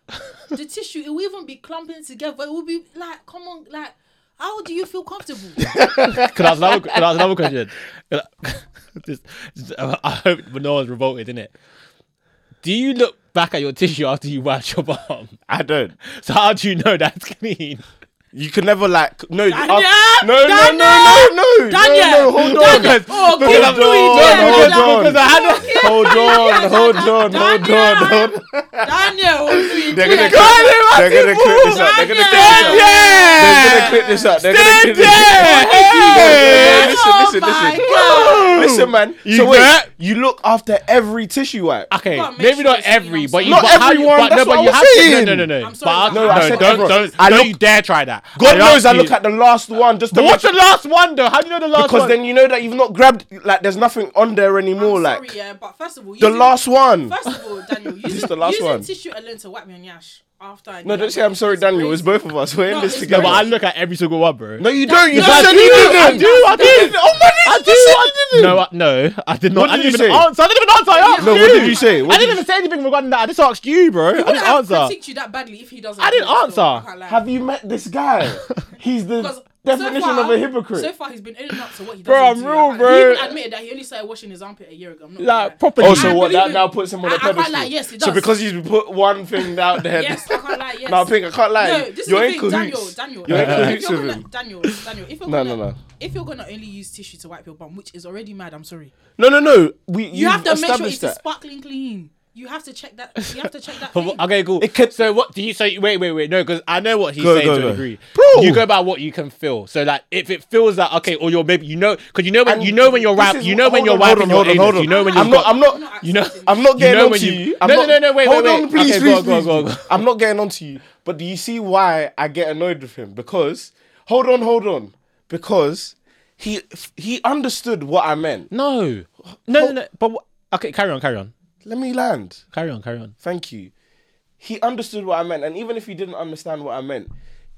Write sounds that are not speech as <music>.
<laughs> The tissue, it will even be clumping together. It will be like, come on, like, how do you feel <laughs> comfortable? Could I ask another? Could I ask another question? <laughs> Just- just- I hope no one's revolted, innit? Do you look back at your tissue after you wipe your <laughs> bum? I don't. So how do you know that's clean? You can never like no. you- Daniel! uh, no, no, no, Daniel! no, no, no, Daniel! no, Hold on. Daniel! Oh, Hold on, give Louis hold Daniel! on, Because I had a- hold on, hold on, hold on, hold on. Ah, Daniel, what are you They're gonna doing? clip. Daniel, They're gonna clip this up. They're gonna clip this Stand up. They're gonna there! clip this up. They're gonna clip Stand this up. Listen, there! Oh listen, my listen. God. Listen, man. You so wait, bet. you look after every tissue wipe. Okay, Gotta make maybe sure not it's clean, every, I'm but you, sorry. but Not how you, everyone, but, no, that's but what you I'm have to. saying. No, no, no, no. I'm but sorry, no, but I no, said don't, everyone. don't, I don't look- you dare try that. God knows I ask look you- at the last one just to But make what's the last one though? How do you know the last because one? then you know that you've not grabbed like there's nothing on there anymore I'm like sorry, yeah, but first of all, the using- last one First of all, Daniel, using, This <laughs> is the last using one. tissue alone to wipe your nyash after. I no do don't that, say i'm sorry it's daniel it's crazy. both of us we're No, in this it's no, together but I crazy. look at every single one, bro. no you don't you No, just no, said no, you no, I didn't do, I Daniel, do. oh my I days, do. you said I you didn't No, I, no, I did not. What I did didn't you even say? answer. I didn't even answer. I asked no you. what did you say I What didn't did even say anything regarding that. I just asked you, bro. I Wouldn't didn't have answer. critiqued you that badly if he doesn't. I didn't answer. answer. I can't lie. you- have you met this <laughs> guy he's the Because definition so far, of a hypocrite So far, he's been owning up to what he does. Bro, I'm real, do. Like, bro. He even admitted that he only started washing his armpit a year ago. I'm not gonna lie. Like properly. Oh, so I what? That believe now it. puts him on a I- I can't pedestal. lie, yes, it So does. because you put one thing <laughs> out there, Yes, I can't lie. Yes. now I think I can't lie. No, this You're is in the thing, cahoots. Daniel. Daniel, You're in if cahoots you're with gonna, him. Daniel, Daniel, if you're No, gonna, no, no. if you're gonna only use tissue to wipe your bum, which is already mad, I'm sorry. No, no, no. We You have to make sure established it's that. sparkling clean. You have to check that. You have to check <laughs> that. But thing. what- Okay, cool. It could- so what do you say? Wait, wait, wait. No, because I know what he's Go, saying go, to go. a degree. Bro. You go by what you can feel. So like, if it feels that okay, or you're maybe you know, because you know when And you know when you're this ripe, is- you know when hold you're on, hold ripe on, in your hold on, hold anus. on. You know when I'm you've not- got. I'm not- you know- accepting I'm not You getting know on when to you- you. No, I'm no, not- no, no, wait, Hold wait, on, wait. please, Okay, go please, on, go on, please, go on, please. go I'm not getting on to you. But do you see why I get annoyed with him? Because hold on, hold on. Because he he understood what I meant. No, no, no, no. But what- okay, carry on, carry on, Let me land. carry on, carry on. Thank you. He understood what I meant, and even if he didn't understand what I meant,